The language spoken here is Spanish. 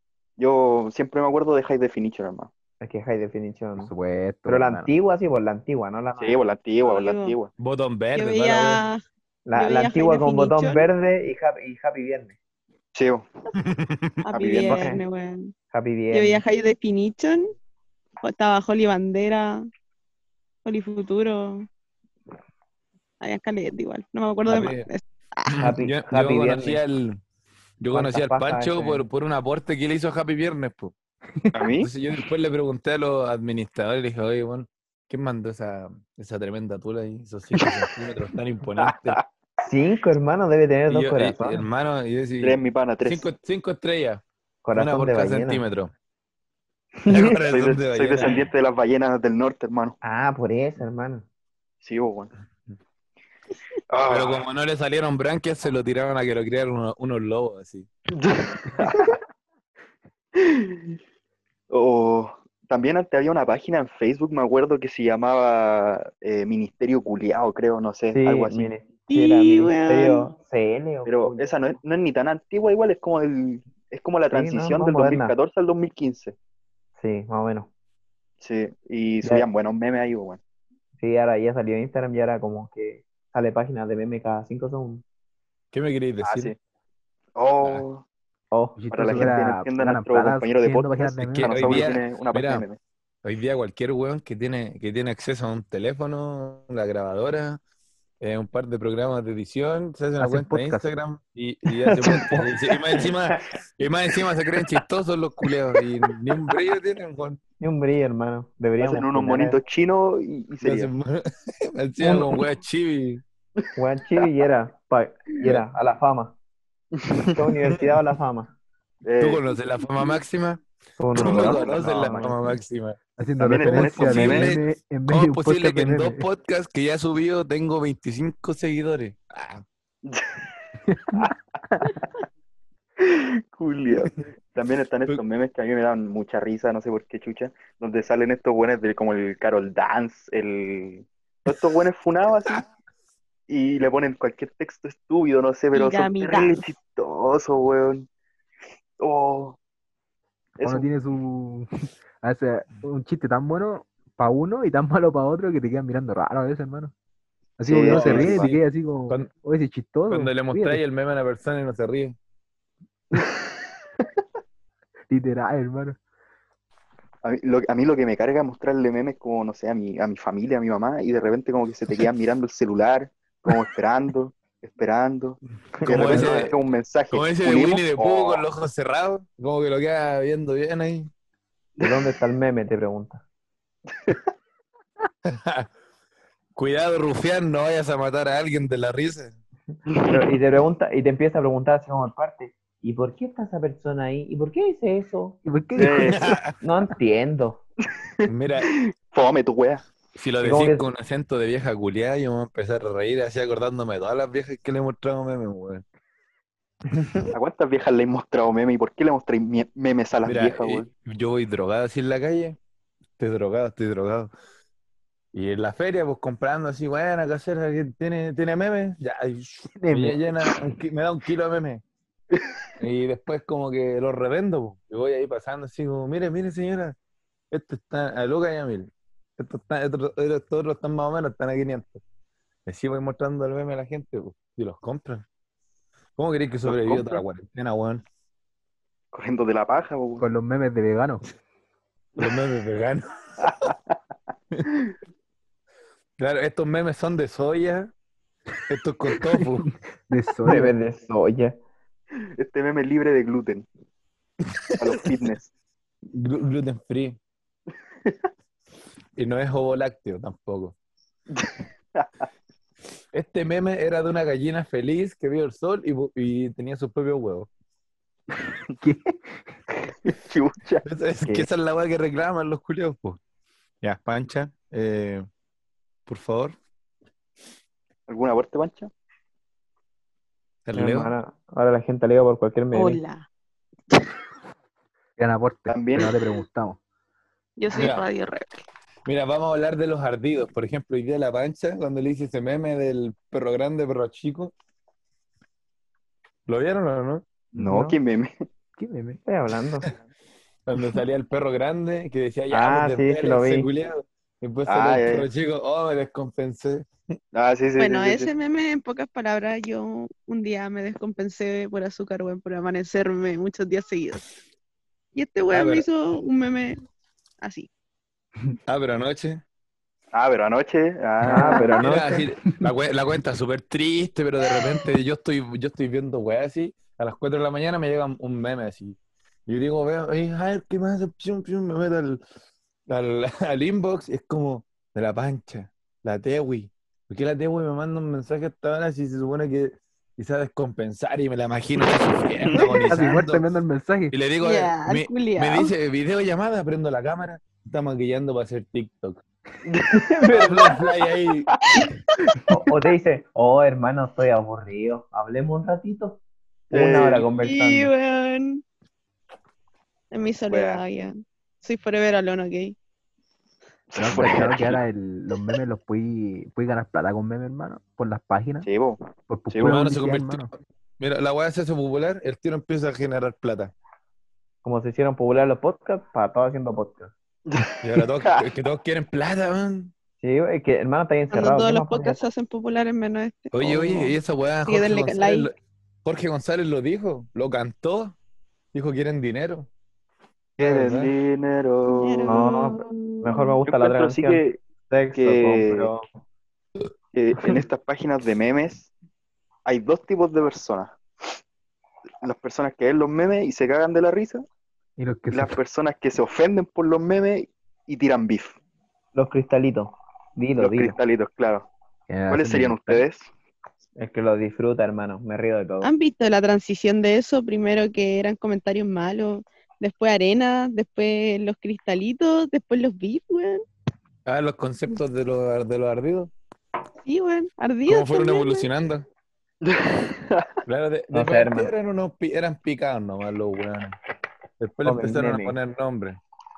Yo siempre me acuerdo de High Definition, hermano. Es que High Definition. Por supuesto. Pero la hermano. antigua, sí, pues la antigua, ¿no? La, Sí, por la antigua, por la Yo- antigua. Botón Yo verde. toda la wea. veía, la, yo la veía antigua High con botón Definition. verde y Happy, y happy Viernes. Sí, bo. Happy Bien Baja. Viernes, weón. Happy Yo Viernes. veía High Definition, o estaba Holly Bandera, Holly Futuro. Había Caleta igual, no me acuerdo de más. Happy- Es- Happy- yo, yo Happy conocí Viernes. al, yo ¿Cuántas conocí al pajas Pancho ese? por, por un aporte que le hizo a Happy Viernes. po. a mí. Entonces yo después le pregunté a los administradores, le dije, oye, bueno, ¿quién mandó esa, esa tremenda tula ahí? Esos 5 centímetros tan imponentes. Cinco, hermano, debe tener Y dos yo, eh, corazones. hermano, y yo decía, Tres, mi pana, tres. cinco, cinco estrellas, una Corazón por de cada ballena. centímetro. Soy, Corazón de- de soy ballena. descendiente de las ballenas del norte, hermano. Ah, por eso, hermano. Sí, bo, bueno. Ah, Pero como no le salieron branquias, se lo tiraron a que lo criaron unos, unos lobos así. O también antes había una página en Facebook, me acuerdo, que se llamaba eh, Ministerio Culeado, creo, no sé, Sí, algo así. mire, Sí, era weón. Ministerio CL. o- Pero esa no es, no es ni tan antigua, igual es como el, es como la Sí, no, es transición más del moderna. 2014 al 2015. Sí, más o menos. Sí, y Ya. subían buenos memes ahí, bueno. Sí, ahora ya salió Instagram y ahora como que sale páginas de meme cada cinco segundos. ¿Qué me queréis decir? Ah, sí. Oh, Oh, Y si para tú la gente que supieras, no entienda, Fran nuestro Amparo compañero de haciendo podcast, páginas que- de a memes. hoy nosotros día- tiene una página de mira. memes. Hoy día cualquier weón que tiene, que tiene acceso a un teléfono, una grabadora, eh, un par de programas de edición, se hace una Hacen cuenta de podcast. Instagram y, y hace podcast. Y, más encima, y más encima se creen chistosos los culeos y ni un brillo tienen, weón. ni un brillo, hermano. Deberíamos. Hacen unos poner- monitos chinos y, y Se sería. hacen- más encima con weas chibi. Weón chibi y era, pa- y era a la fama. Esta universidad a la fama. ¿Tú Eh, conoces la fama máxima? Como ¿Tú no, no no, conoces no, la man. fama máxima? Haciendo También es como referencia al posible- meme en medio ¿Cómo de es un posible podcast que de en dos meme. podcasts que ya he subido tengo 25 seguidores? Ah, Julio. También están estos Pero- memes que a mí me dan mucha risa, no sé por qué chucha, donde salen estos buenos del, como el Carol Dance, el todos estos buenos funados así, y le ponen cualquier texto estúpido, no sé, pero son Origami terrible Dance. chistosos, weón. Oh, eso. Cuando tiene su. a veces un chiste tan bueno para uno y tan malo para otro que te quedan mirando raro a veces, hermano. Así Sí, como que no sí, se ríe y sí. te queda así como. Cuando- Oye, ese es chistoso. cuando le mostráis ríete". el meme a una persona y no se ríe. Literal, hermano. A mí, lo, a mí lo que me carga es mostrarle memes como, no sé, a mi, a mi familia, a mi mamá, y de repente como que se te quedan mirando el celular, como esperando, esperando. y de Como repente ese- te llega un mensaje. Como ese de ¿Unimos? Winnie de Oh. Pooh con los ojos cerrados, como que lo queda viendo bien ahí. ¿De dónde está el meme? Te pregunta. Cuidado, rufián, no vayas a matar a alguien de la risa. Pero- y te pregunta, y te empieza a preguntar así como parte. ¿Y por qué está esa persona ahí? ¿Y por qué dice eso? ¿Y por qué? Eh, No entiendo. Mira, Fome tu wea. si lo ¿Y cómo decís que- con un acento de vieja culiada, yo me voy a empezar a reír así acordándome de todas las viejas que le he mostrado memes, weón. ¿A cuántas viejas le he mostrado memes y por qué le mostráis mie- memes a las Mira, eh, viejas, y- weón? yo voy drogado así en la calle. Estoy drogado, estoy drogado. Y en la feria, pues comprando así, bueno, ¿qué hacer? ¿Alguien ¿Tiene, tiene memes? Ya, y- Tiene y me, memes. llena, un ki- me da un kilo de memes. Y después como que los revendo, po. y voy ahí pasando así como, mire, mire señora, esto está a Lucas y a mil. Estos está- estos- estos otros están más o menos, están a 500. Y así voy mostrando el meme a la gente, po, y los compran. ¿Cómo queréis que sobrevivió toda la cuarentena, weón? Corriendo de la paja, weón. Con los memes de vegano. Los memes veganos. claro, estos memes son de soya, estos con tofu. De soya. Meme de soya. Este meme es libre de gluten. A los fitness. Glu- gluten free. y no es ovo lácteo tampoco. Este meme era de una gallina feliz que vio el sol y, bu- y tenía sus propios huevos. ¿Qué? Chucha. Es, es Sí. que esa es la hueá que reclaman los culiados, po. Ya, Pancha, Eh, por favor, ¿Algún aporte, Pancho? te lo leo. Ahora, ahora la gente alega por cualquier medio. Hola, Gran aporte. También. pero no te preguntamos. yo soy Ya. Radio Rebel. Mira, vamos a hablar de los ardidos. Por ejemplo, hoy día la pancha, cuando le hice ese meme del perro grande, perro chico. ¿Lo vieron o no? No, ¿quién meme? ¿Qué meme? Estoy hablando. Cuando salía el perro grande, que decía, ya, Ah, pues, sí, sí desvélense, lo vi. culiao. Después Ah, salía el ya, ya. perro chico, oh, me descompensé. Ah, sí, sí. Bueno, sí, sí, sí. ese meme, en pocas palabras, yo un día me descompensé por azúcar, weón, por amanecerme muchos días seguidos. Y este weón me Ah, pero- hizo un meme así. Ah, pero anoche. Ah, pero anoche. Ah, Ah, pero no. Mira, así, la, cue- la cuenta súper triste, pero de repente yo estoy, yo estoy viendo weá así, a las 4 de la mañana me llega un meme así. Y yo digo, veo, "Ey, a ver, ¿qué más? Pium, pium, me meto al, al, al inbox, es como de la pancha, la Tewi. ¿Por qué la Tewi me manda un mensaje hasta ahora si se supone que quizás descompensar y me la imagino sufriendo, Casi muerto agonizando? enviando el mensaje. Y le digo, Ya, "Mi- me culiao. dice videollamada, prendo la cámara, está maquillando para hacer TikTok. pero- Los fly ahí. O, o te dice, oh hermano, estoy aburrido. Hablemos un ratito. Una Eh, hora Y conversando. weón. En mi soledad, ya. Soy forever alone, ok. ¿No han cachado que ahora el- los memes los pude, pude ganar plata con memes, hermano? Por las páginas. Sí, po. Por Sí, pura bueno, se publicidad, convirtió- hermano. Mira, la weá se hace popular, el tiro empieza a generar plata. Como se hicieron popular los podcasts, para todos haciendo podcasts. Y ahora todos, es que todos quieren plata, man. Sí, es que hermano está ahí Cuando encerrado. todos ¿qué los más podía podcasts se hacen populares menos este. Oye, Oh, oye, y esa weá, Sí, Jorge, denle González, like. lo- Jorge González lo dijo, lo cantó. Dijo, quieren dinero. Quieren ¿Verdad? dinero. dinero. Uh, No, no, hacer? Mejor me Yo gusta la otra encuentro sí canción. que, Sexo, que- compro. que eh, en estas páginas de memes hay dos tipos de personas. Las personas que ven los memes y se cagan de la risa. Y los que Y se- las personas que se ofenden por los memes y tiran beef. Los cristalitos. Dilo, los dilo. cristalitos, claro. Ah, generación ¿Cuáles serían digital. ustedes? Es que lo disfruta, hermano. Me río de todo. ¿Han visto la transición de eso? Primero que eran comentarios malos, después arena, después los cristalitos, después los beef, weón. Ah, los conceptos de los, de los ardidos. Sí, weón. Ardidos. ¿Cómo fueron también, evolucionando? Claro, de, de No sé, partida hermano. eran, unos, pi- eran picados nomás los weones. Después le Como el empezaron a meme. poner nombres.